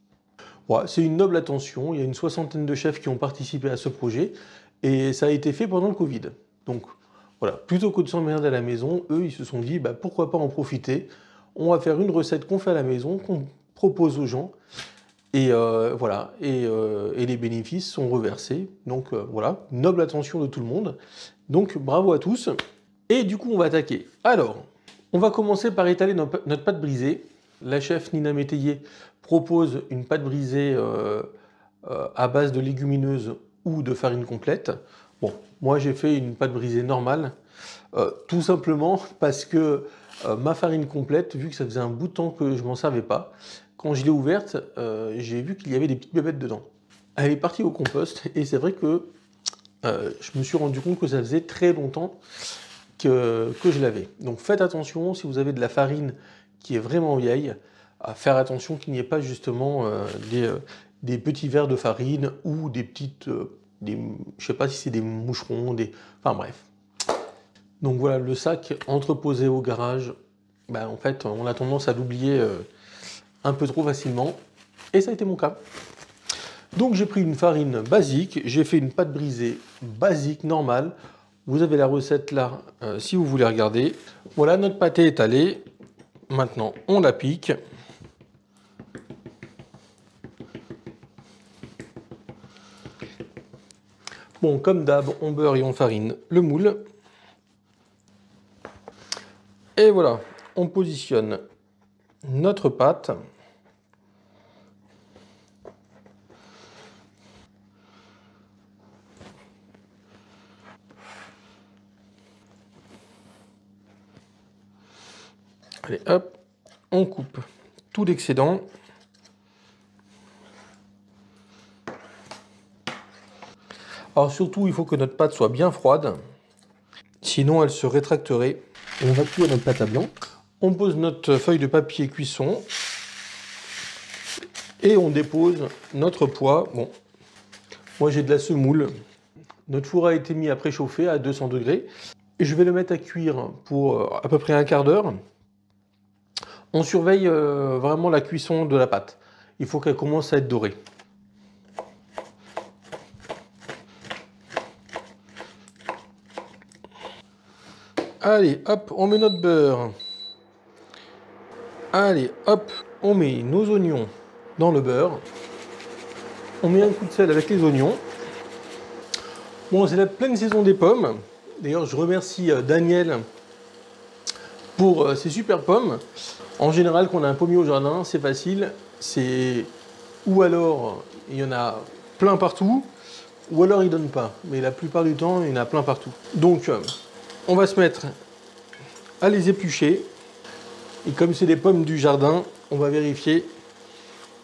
C'est une noble attention, il y a une soixantaine de chefs qui ont participé à ce projet et ça a été fait pendant le Covid. Donc voilà, plutôt que de s'emmerder à la maison, eux ils se sont dit bah, pourquoi pas en profiter, on va faire une recette qu'on fait à la maison, qu'on propose aux gens et euh, voilà, euh, et, les bénéfices sont reversés. Donc euh, voilà, noble attention de tout le monde. Donc bravo à tous. Et du coup, on va attaquer. Alors, on va commencer par étaler notre pâte brisée. La chef Nina Métayer propose une pâte brisée euh, euh, à base de légumineuses ou de farine complète. Bon, moi j'ai fait une pâte brisée normale, euh, tout simplement parce que ma farine complète, vu que ça faisait un bout de temps que je m'en servais pas, quand je l'ai ouverte, j'ai vu qu'il y avait des petites bébêtes dedans. Elle est partie au compost et c'est vrai que je me suis rendu compte que ça faisait très longtemps que, je l'avais. Donc faites attention, si vous avez de la farine qui est vraiment vieille, à faire attention qu'il n'y ait pas justement euh, euh, des, petits verres de farine ou des petites, euh, des, je sais pas si c'est des moucherons, des, enfin bref. Donc voilà, le sac entreposé au garage, ben, en fait, on a tendance à l'oublier un peu trop facilement, et ça a été mon cas. Donc j'ai pris une farine basique, j'ai fait une pâte brisée basique, normale, vous avez la recette là, si vous voulez regarder. Voilà, notre pâté est allé. Maintenant, on la pique. Bon, comme d'hab, on beurre et on farine le moule. Et voilà, on positionne notre pâte. Allez, hop, on coupe tout l'excédent. Alors surtout, il faut que notre pâte soit bien froide, sinon elle se rétracterait. On va tout à notre pâte à blanc. On pose notre feuille de papier cuisson et on dépose notre poids. Bon, moi j'ai de la semoule. Notre four a été mis à préchauffer à 200 degrés. Et je vais le mettre à cuire pour euh, à peu près un quart d'heure. On surveille euh, vraiment la cuisson de la pâte. Il faut qu'elle commence à être dorée. Allez, hop, on met notre beurre. Allez, hop, on met nos oignons dans le beurre. On met un coup de sel avec les oignons. Bon, c'est la pleine saison des pommes. D'ailleurs, je remercie euh, Daniel pour euh, ces super pommes. En général, quand on a un pommier au jardin, c'est facile. C'est ou alors il y en a plein partout, ou alors il donne pas. Mais la plupart du temps, il y en a plein partout. Donc, euh, on va se mettre à les éplucher. Et comme c'est des pommes du jardin, on va vérifier